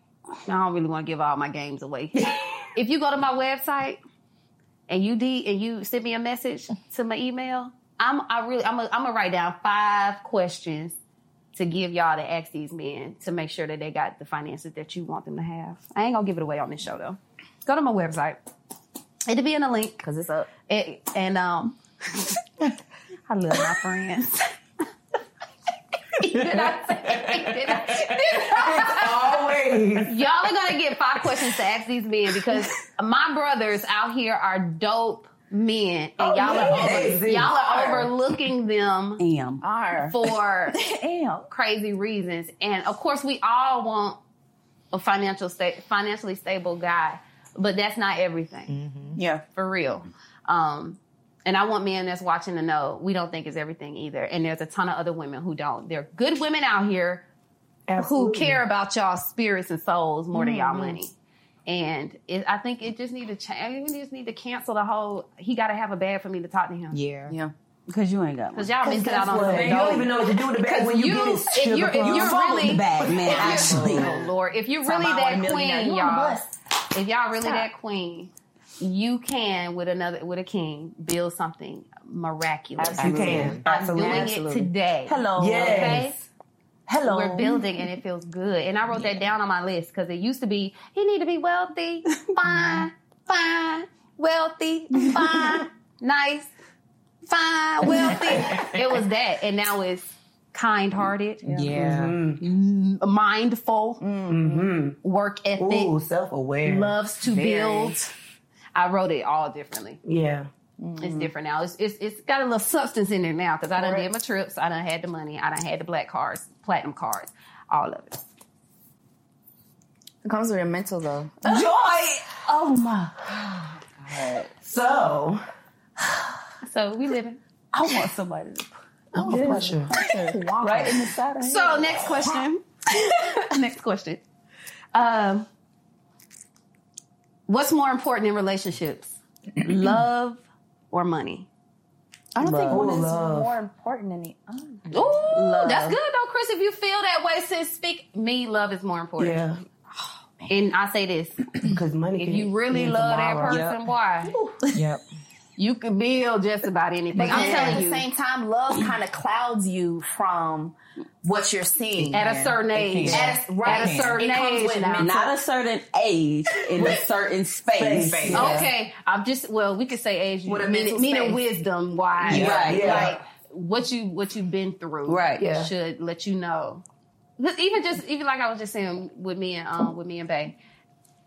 I don't really want to give all my games away. if you go to my website and you d and you send me a message to my email, I'm I really I'm gonna I'm gonna write down five questions to give y'all to ask these men to make sure that they got the finances that you want them to have. I ain't gonna give it away on this show though. Go to my website. It'll be in the link Because it's up. and, and um, I love my friends. did I say? Did I, did I- Always. Y'all are gonna get five questions to ask these men because my brothers out here are dope men, and Oh, y'all yeah, are over, y'all are overlooking them Am. For Damn. crazy reasons. And of course, we all want a financial sta- financially stable guy, but that's not everything Yeah. for real. Um, and I want men that's watching to know we don't think it's everything either. And there's a ton of other women who don't. There are good women out here who care about y'all spirits and souls more than y'all mm-hmm. money. And it, I think it just need to change. We just need to cancel the whole. He got to have a bag for me to talk to him. Yeah. Yeah. Because you ain't got. Because y'all missing out on What? some You don't even know what to do with the bag when you, you- get it. if sugar you're- if plums. you're Follow really- the bag, man. Actually, Oh Lord, if you're really that queen, you on the y'all. If y'all really that queen, you can with another with a king build something miraculous. You Absolutely. can. I'm Absolutely. doing Absolutely. it today. hello. Yes. Okay. Hello. We're building and it feels good. And I wrote that down on my list because it used to be he need to be wealthy, fine, fine, wealthy, fine, nice, fine, wealthy. it was that, and now it's kind-hearted, Yeah. Mm-hmm. mindful, mm-hmm. work ethic, Ooh, self-aware. loves to Very. build. I wrote it all differently. Yeah. It's different now. It's, it's it's got a little substance in there now because I done did my trips. I done had the money. I done had the black cards, platinum cards, all of it. It comes with your mental though. Joy. Oh my! So, So we living. I want somebody to no pressure. right in the side of the So next question. next question. Um, what's more important in relationships, love or money? I don't think one oh, is love. more important than the other. Ooh, that's good though, Chris. If you feel that way, sis, speak. Me, love is more important. Yeah, And I say this: because money. if can you really mean love that tomorrow. person, boy, Yep. You can build just about anything. I'm And at telling the you. same time, love kind of clouds you from what you're seeing. At a certain age, At a- right. at a certain It comes age, with Not a certain age in a certain space. Space. Yeah. Okay, I'm just well, we could say age, With a meaning, mental meaning wisdom wise, Yeah. Right, yeah. Like what you what you've been through, Right. Yeah. Should let you know. But even just even like I was just saying with me and um with me and Bay,